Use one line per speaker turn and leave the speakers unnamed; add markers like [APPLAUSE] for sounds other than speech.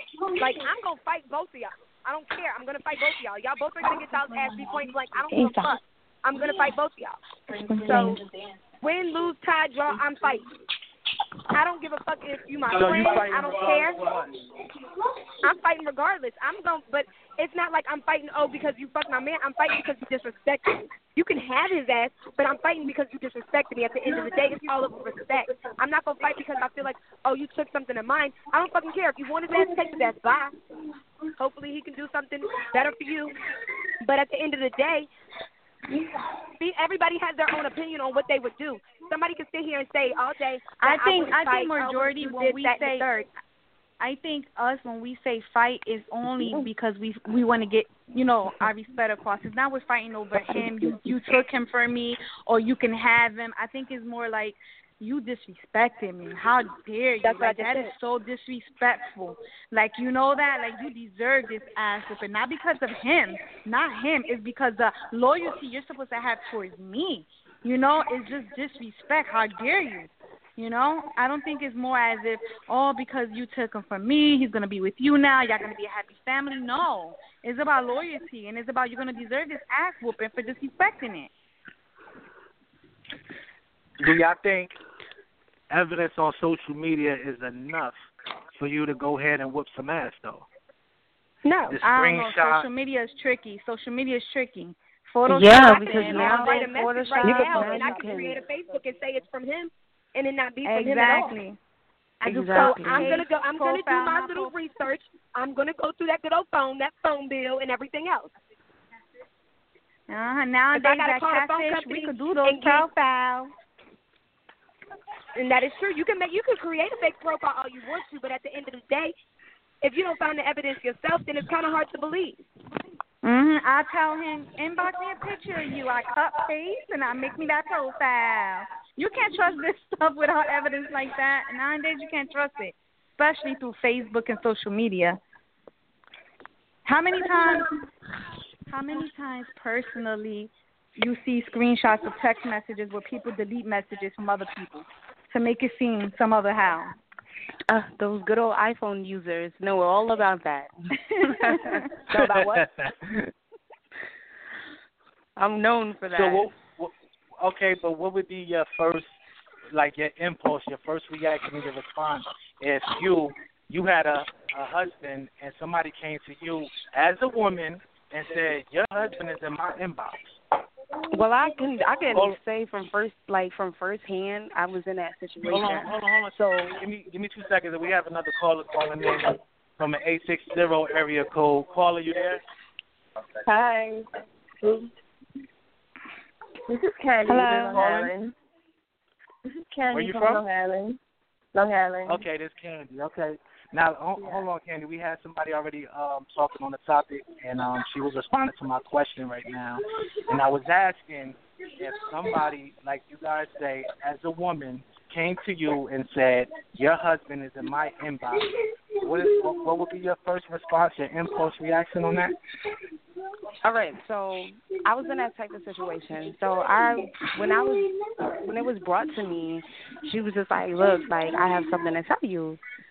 like I'm gonna fight both of y'all. I don't care. I'm gonna fight both of y'all. Y'all both are gonna get y'all's ass beat point blank. I don't give a fuck. I'm gonna fight both of y'all. So win, lose, tie, draw, I'm fighting. I don't give a fuck if you my
you
friend.
fighting
I don't care.
regardless of what?
I'm fighting regardless. I'm going, but it's not like I'm fighting. Oh, because you fucked my man. I'm fighting because you disrespected me. You can have his ass, but I'm fighting because you disrespected me. At the end of the day, it's all over respect. I'm not gonna fight because I feel like, oh, you took something of mine. I don't fucking care. If you want his ass, take his ass. Bye. Hopefully, he can do something better for you. But at the end of the day, see, everybody has their own opinion on what they would do. Somebody can sit here and say all day.
I think
wouldn't
I think majority
you
when
did
we
that
say
third.
I think us when we say fight is only [LAUGHS] because we we want to get you know our respect across. It's not we're fighting over him. You you took him from me, or you can have him. I think it's more like you disrespected me. How dare you?
That's
like that is so disrespectful. Like you know that like you deserve this ass whooping, not because of him, not him. It's because the loyalty you're supposed to have towards me. You know, it's just disrespect. How dare you? You know, I don't think it's more as if, oh, because you took him from me, he's gonna be with you now. Y'all gonna be a happy family. No, it's about loyalty, and it's about you're gonna deserve this ass whooping for disrespecting it.
Do y'all think evidence on social media is enough for you to go ahead and whip some ass though?
No,
The
I don't know. Social media is tricky. Social media is tricky. Photoshop.
Yeah, because
all
now
that.
write a message right
You can
now, and I can
can-
create a Facebook and say it's from him, and it not be from him at all.
exactly.
I just
Exactly.
so I'm gonna go. I'm gonna do my
my
little
profile.
research. I'm gonna go through that good old phone, that phone bill, and everything else.
Uh-huh. Nowadays,
gotta
that
call the phone
catfish,
company
we could do those
and get-
profiles.
And that is true. You can make. You can create a fake profile all you want to, but at the end of the day, if you don't find the evidence yourself, then it's kind of hard to believe.
Mhm. I tell him inbox me a picture of you. I cut face and I make me that profile. You can't trust this [LAUGHS] stuff without evidence like that. Nowadays, you can't trust it, especially through Facebook and social media. How many times? How many times personally you see screenshots of text messages where people delete messages from other people to make it seem some other how?
Uh, those good old iPhone users know all about that. [LAUGHS] know about what? [LAUGHS] I'm known for that.
So what, what? Okay, but what would be your first, like your impulse, your first reaction, your response if you you had a a husband and somebody came to you as a woman and said your husband is in my inbox.
Well, I can I can
Hold-
say from first like from first hand, I was in that situation.
Hold on, hold on, hold on. So give me give me two seconds. and We have another caller calling in from an eight six zero area code. Caller, you there?
Hi. This is Candy
Hello.
from Long Island. This is Candy
Where you
from,
from?
Long Island. Long Island.
Okay, this Candy. Okay. Now, hold, hold on, Candy. We had somebody already um, talking on the topic, and um, she was responding to my question right now. And I was asking if somebody, like you guys say, as a woman, came to you and said, "Your husband is in my inbox." What, is, what, what would be your first response, your impulse reaction on that?
All right, so I was in that type of situation. So I, when I was, when it was brought to me, she was just like, "Look, like I have something to tell you."